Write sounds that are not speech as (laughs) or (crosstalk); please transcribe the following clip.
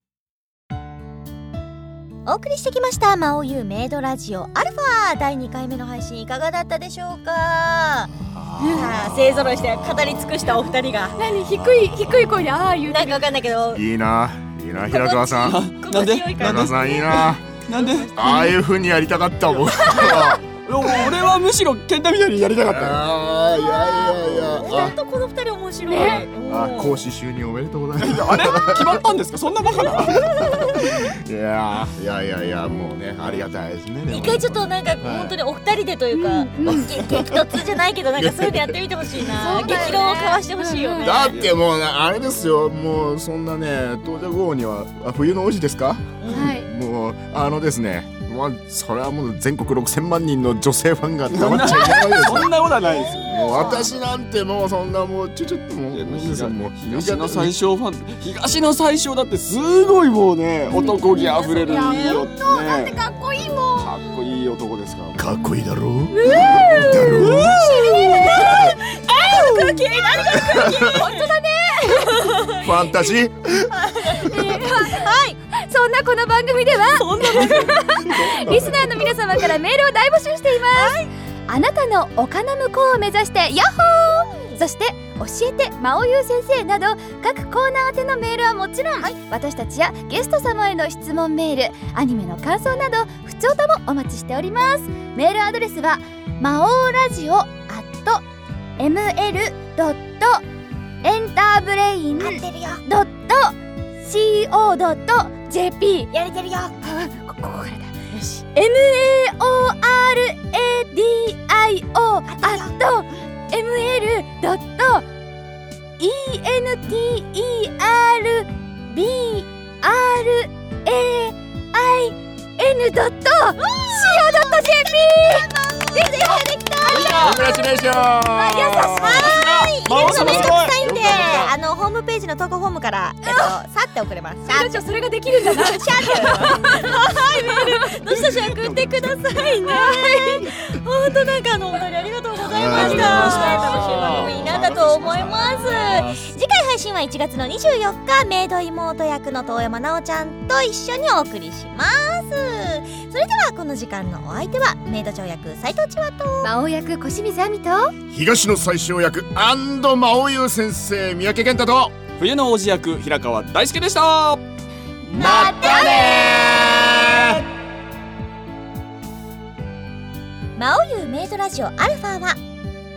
お送りしてきました「魔王優メイドラジオアルファ第2回目の配信いかがだったでしょうかあー勢ぞろいして語り尽くしたお二人が何低い低い声でああ言うなんかわかんないけどいいないいな平川さんあ (laughs) なん心で地よい平川さんいいななんでああいう風にやりたかった僕は俺はむしろケンタみたいにやりたかったあーいやいやいやあ本当この二人面白い、あー講師就任おめでとうございますあれ決まったんですかそんなバ (laughs) カないやーいやいやいやもうねありがたいですねでもね一回ちょっとなんかはい本当にお二人でというか、げ激突じゃないけどなんかそういうのやってみてほしいな、そうだよね激論を交わしてほしいよね、だってもうなあれですよもうそんなね到着号にはあ冬の王子ですかはいもうあのですねまあそれはもう全国6000万人の女性ファンが黙っちゃいけないわけですよそんなことはないですよ (laughs) もう私なんてもうそんなもうちょちょっともういいんですよもう東の最小ファン東の最小だってすごいもうね男気あふれるよねだってかっこいいもんかっこいい男ですからかっこいいだろうだろうファンタジーそんなこの番組ではリスナーの皆様からメールを大募集しています、あなたの丘の向こうを目指してヤッホーそして教えて魔王優先生など各コーナー宛てのメールはもちろん、私たちやゲスト様への質問メールアニメの感想など不調ともお待ちしておりますメールアドレスは魔王ラジオ ml.enterbrain てるよ .co.jp やれてるよこここからだ。よし。M A O R A D I O アット M L ドット E N T E R B R A I N ドット C O ドット J P。できたできた。コングラチュレーション魔王様すごいサインであのホームページの投稿フォームから、えっと、さって送れますさじゃそれができるんだな。シャープどしどし送ってくださいね本当なんかあのお二人ありがとうございまありしがとうたございました楽しい番組になったと思います次回配信は1月の24日メイド妹役の遠山奈緒ちゃんと一緒にお送りしますそれではこの時間のお相手はメイド長役斉藤千和と魔王役小清水亜美と。東の最小役アンド魔王優先生三宅健太と冬の王子役平川大輔でしたまたねー魔王優メイドラジオアルファは